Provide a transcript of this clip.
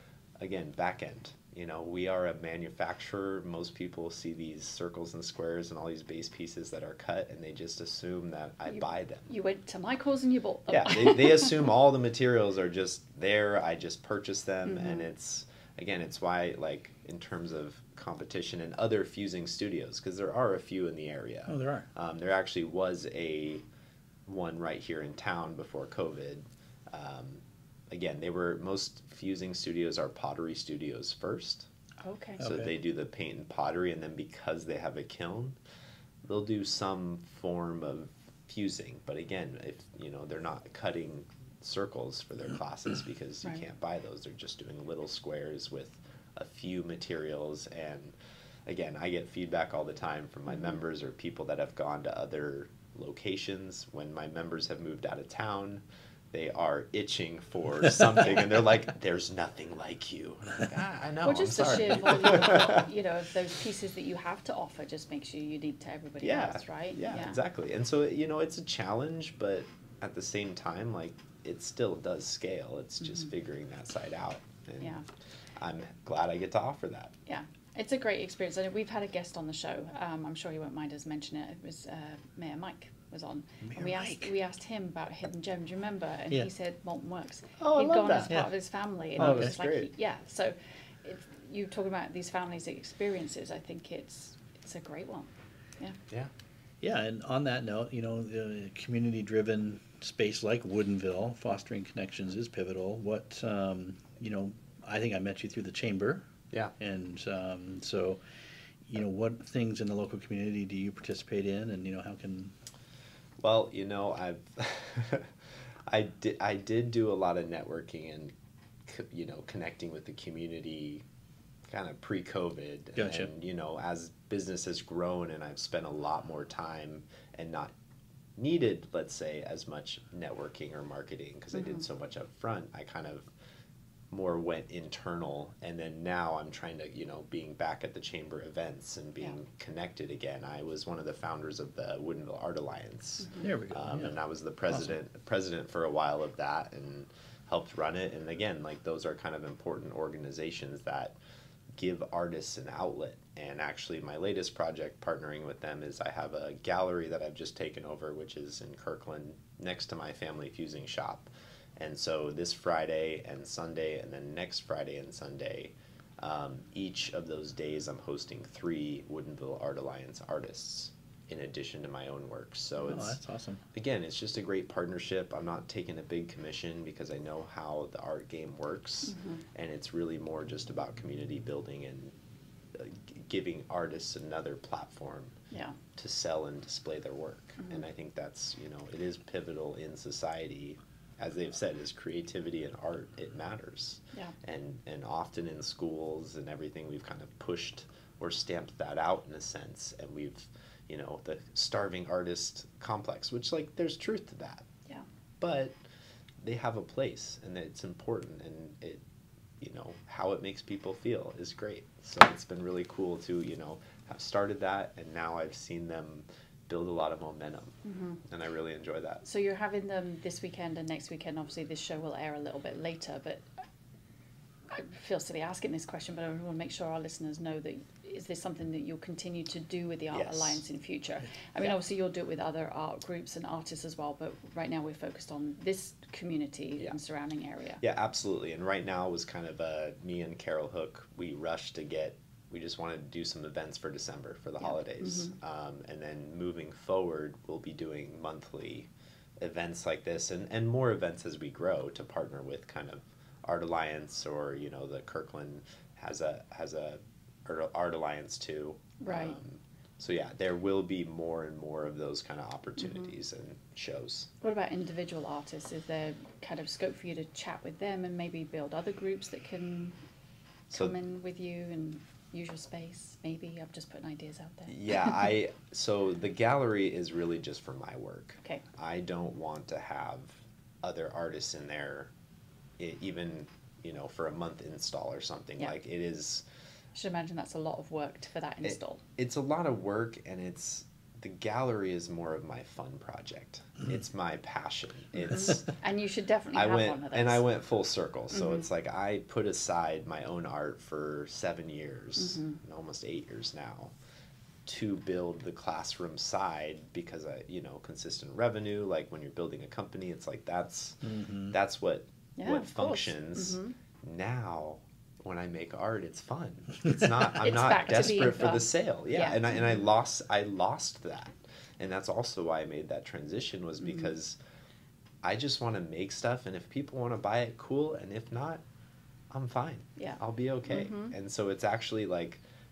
again, back end. You know, we are a manufacturer. Most people see these circles and squares and all these base pieces that are cut, and they just assume that I You- buy them. You went to Michael's and you bought them. Yeah, they, they assume all the materials are just there. I just purchase them, and Mhm. it's again, it's why like in terms of competition and other fusing studios, because there are a few in the area. Oh, there are. Um, there actually was a one right here in town before COVID. Um, again, they were most fusing studios are pottery studios first. Okay. So Okay. they do the paint and pottery, and then because they have a kiln, they'll do some form of fusing. But again, if you know they're not cutting circles for their classes because you Right. can't buy those. They're just doing little squares with a few materials. And again, I get feedback all the time from my Mhm. members or people that have gone to other locations when my members have moved out of town. They are itching for something, and they're like, "There's nothing like you." Like, ah, I know. Or just I'm the sheer volume you know, of those pieces that you have to offer just makes you unique to everybody yeah, else, right? Yeah, exactly. And so you know, it's a challenge, but at the same time, like it still does scale. It's just Mhm. figuring that side out. And Yeah. I'm glad I get to offer that. Yeah, it's a great experience. And we've had a guest on the show. Um, I'm sure you won't mind us mentioning it. It was uh, Mayor Mike was on, Mayor and we Mike. asked we asked him about Hidden Gem. Do you remember? And Yeah. he said Molten Works. Oh, I He'd love gone that. as part Yeah. of his family, and Oh, it was that's like, great. yeah. So, it, you talking about these families' experiences. I think it's it's a great one. Yeah. Yeah. Yeah, and on that note, you know, the community-driven space like Woodinville, fostering connections is pivotal. What, um, you know, I think I met you through the chamber, Yeah. and um, so, you know, what things in the local community do you participate in, and you know, how can Well, you know, I've I did I did do a lot of networking and you know connecting with the community kind of pre-COVID Gotcha. and you know as business has grown and I've spent a lot more time and not needed let's say as much networking or marketing because I Mhm. did so much up front I kind of more went internal and then now I'm trying to you know being back at the chamber events and being Yeah. connected again. I was one of the founders of the Woodinville Art Alliance. There we go. um, yeah. and I was the president president for a while of that and helped run it. And again like those are kind of important organizations that give artists an outlet. And actually my latest project partnering with them is I have a gallery that I've just taken over which is in Kirkland next to my family fusing shop and so this Friday and Sunday and then next Friday and Sunday um, each of those days I'm hosting three Woodinville Art Alliance artists in addition to my own work so oh, it's that's awesome. again, it's just a great partnership. I'm not taking a big commission because I know how the art game works, Mhm. and it's really more just about community building and uh, g- giving artists another platform Yeah. to sell and display their work. Mhm. And I think that's you know it is pivotal in society, as they've said, is creativity and art. It matters, Yeah. and and often in schools and everything, we've kind of pushed or stamped that out in a sense, and we've you know the starving artist complex, which like there's truth to that Yeah. but they have a place and it's important and it you know how it makes people feel is great so it's been really cool to you know have started that and now i've seen them build a lot of momentum hmm and i really enjoy that So you're having them this weekend and next weekend. Obviously, this show will air a little bit later, but I feel silly asking this question, but I want to make sure our listeners know that is this something that you'll continue to do with the Art Yes. Alliance in future? I mean, Yeah. obviously, you'll do it with other art groups and artists as well, but right now we're focused on this community Yeah. and surrounding area. yeah absolutely and right now was kind of a me and carol hook we rushed to get we just wanted to do some events for december for the Yeah. holidays um, and then moving forward we'll be doing monthly events like this and, and more events as we grow to partner with kind of art alliance or you know the kirkland has a has a art, art alliance too Right. um, so yeah there will be more and more of those kind of opportunities and shows What about individual artists? Is there kind of scope for you to chat with them and maybe build other groups that can So- come in with you and use your space? Maybe I'm just putting ideas out there. yeah i so the gallery is really just for my work Okay. i don't want to have other artists in there even you know for a month install or something Yeah. like it is I should imagine that's a lot of work for that it- install. it's a lot of work and it's the gallery is more of my fun project it's my passion it's and you should definitely I have went one of those. and I went full circle. So Mhm. it's like I put aside my own art for seven years, Mhm. almost eight years now, to build the classroom side because I, you know, consistent revenue. Like when you're building a company, it's like that's Mhm. that's what Yeah, what of course. functions. Mhm. Now when I make art, it's fun. It's not. I'm It's not back to being desperate for the sale. Yeah, Yeah. and I and I lost. I lost that, and that's also why I made that transition was Mm-hmm. because I just want to make stuff, and if people want to buy it, cool, and if not, I'm fine. Yeah. I'll be okay. Mhm. And so it's actually like.